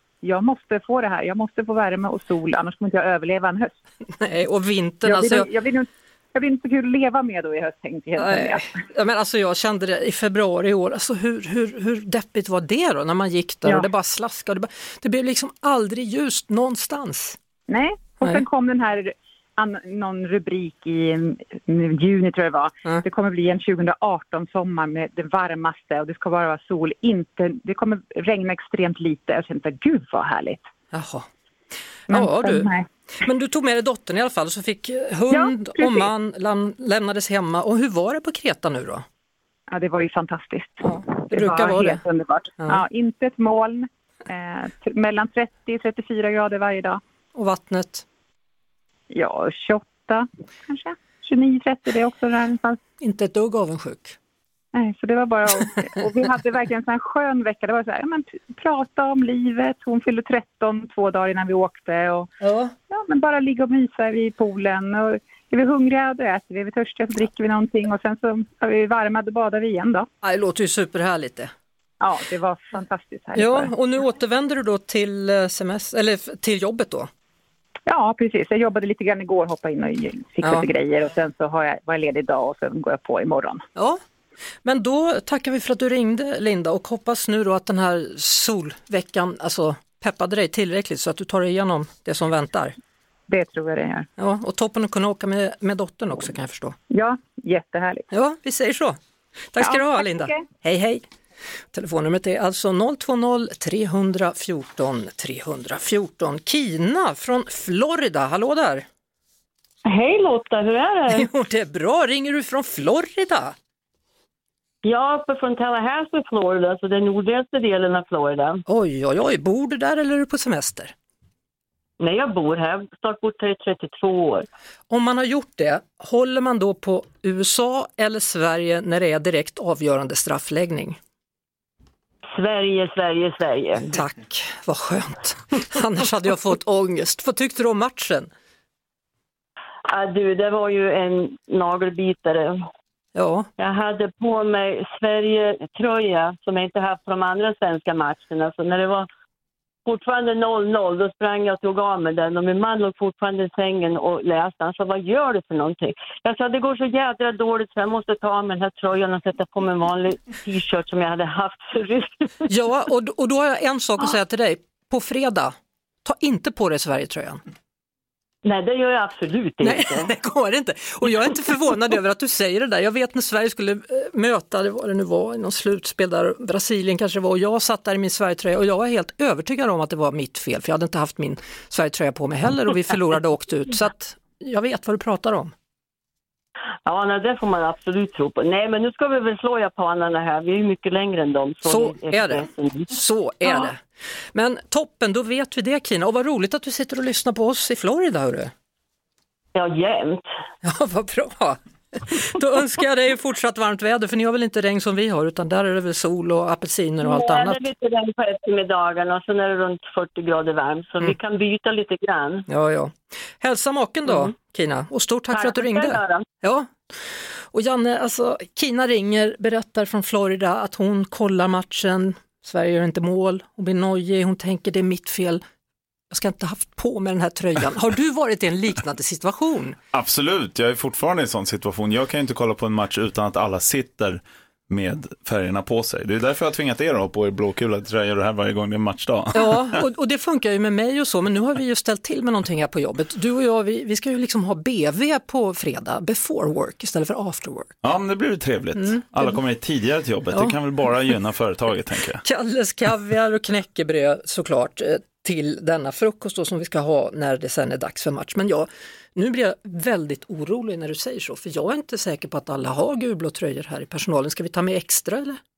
jag måste få det här. Jag måste få värme och sol, annars kommer inte jag överleva en höst. Nej, och vintern, Jag alltså, blir, jag, nog- jag blir, blir inte så kul att leva med då i höst tänkte jag. Ja, men alltså jag kände det i februari i år, alltså hur, hur, hur deppigt var det då när man gick där Ja. och det bara slaskade, det, bara, det blev liksom aldrig ljust någonstans. Nej, och Nej. sen kom den här någon rubrik i mm, juni tror jag det var. Ja. Det kommer bli en 2018 sommar med det varmaste och det ska bara vara sol. Inte, det kommer regna extremt lite. Jag kände gud vad härligt. Jaha. Men ja du, nej. Men du tog med dig dottern i alla fall så fick hund Ja, och man läm, lämnades hemma. Och hur var det på Kreta nu då? Ja, det var ju fantastiskt. Ja, det det brukar var vara helt det. underbart. Ja. Ja. inte ett moln. Eh, mellan 30 och 34 grader varje dag. Och vattnet? Ja, 28 kanske. 29-30 det är också där någonstans. Inte ett dugg avundsjuk. Nej, så det var bara att, och vi hade verkligen en skön vecka. Det var så här, men, prata om livet. Hon fyllde 13 två dagar innan vi åkte och Ja. ja, men bara ligga och mysa vid poolen. Och är vi hungriga då äter vi, är vi törstiga så dricker vi någonting och sen så är vi varma då badar vi igen då. Det låter ju superhärligt det. Ja, det var fantastiskt härligt. Ja, och nu återvänder du då till eh, semester, eller till jobbet då? ja, precis. Jag jobbade lite grann igår, hoppade in och fick Ja. lite grejer och sen så har jag, var jag ledig idag och sen går jag på imorgon. Ja, men då tackar vi för att du ringde Linda och hoppas nu då att den här solveckan alltså peppade dig tillräckligt så att du tar dig igenom det som väntar. Det tror jag det gör. Ja, och toppen att kunna åka med, med dottern också kan jag förstå. Ja, jättehärligt. Ja, vi säger så. Tack ska Ja, du ha Linda. mycket. Hej hej! Telefonnumret är alltså 020 314 314. Kina från Florida, hallå där! Hej Lotta, hur är det? Jo, det är bra, ringer du från Florida? Är uppe från Tallahassee, Florida, så den nordligaste delen av Florida. Oj, oj, oj, bor du där eller är du på semester? Nej, jag bor här, snart bott här i 32 år. Om man har gjort det, håller man då på USA eller Sverige när det är direkt avgörande straffläggning? Sverige, Sverige, Sverige. Tack, vad skönt. Annars hade jag fått ångest. Vad tyckte du om matchen? Ah, du, det var ju en nagelbitare. Ja, Jag hade på mig Sverige-tröja som jag inte haft på de andra svenska matcherna. Så när det var fortfarande 0-0, då sprang jag och tog av mig den och min man låg fortfarande i sängen och läste. Han sa, vad gör du för någonting? Jag sa, det går så jädra dåligt så jag måste ta av mig den här tröjan och sätta på mig en vanlig t-shirt som jag hade haft förut. ja och, och då har jag en sak att säga till dig. På fredag, ta inte på dig Sverigetröjan. Nej, det gör jag absolut Nej, inte. det går inte. Och jag är inte förvånad över att du säger det där. Jag vet när Sverige skulle eh, möta, det vad det nu var, någon slutspel där, Brasilien kanske var, och jag satt där i min Sverigetröja och jag var helt övertygad om att det var mitt fel, för jag hade inte haft min Sverigetröja på mig heller och vi förlorade och åkte ut. Så att jag vet vad du pratar om. Ja, nej, det får man absolut tro på. Nej, men nu ska vi väl slå japanerna här. Vi är ju mycket längre än dem. Så det är det. Så är Ja. det. Men toppen, då vet vi det Kina. Och vad roligt att du sitter och lyssnar på oss i Florida. Hörru. Ja, jämt. Ja, vad bra. Då önskar jag dig fortsatt varmt väder, för ni har väl inte regn som vi har, utan där är det väl sol och apelsiner och allt Nej, annat. Det är lite regn på eftermiddagarna och sen är det runt 40 grader varmt. Så Mm. vi kan byta lite grann. Ja, ja. Hälsa maken då, Kina, och stort tack, för att du Mm. Tack, ringde. Ja. Och Janne, alltså, Kina ringer, berättar från Florida att hon kollar matchen, Sverige gör inte mål, hon blir nojig, hon tänker det är mitt fel. Jag ska inte haft på mig den här tröjan. Har du varit i en liknande situation? Absolut, jag är fortfarande i en sån situation. Jag kan ju inte kolla på en match utan att alla sitter med färgerna på sig. Det är därför jag har tvingat er att ha på er blåkula tröjor här varje gång det är matchdag. Ja, och, och det funkar ju med mig och så, men nu har vi ju ställt till med någonting här på jobbet. Du och jag, vi, vi ska ju liksom ha BV på fredag, before work istället för after work. Ja, men det blir väl trevligt. Alla kommer hit tidigare till jobbet. Ja. Det kan väl bara gynna företaget, tänker jag. Kalles kaviar och knäckebröd såklart eh, till denna frukost då, som vi ska ha när det sen är dags för match. Men jag, nu blir jag väldigt orolig när du säger så, för jag är inte säker på att alla har gulblå tröjor här i personalen. Ska vi ta med extra eller?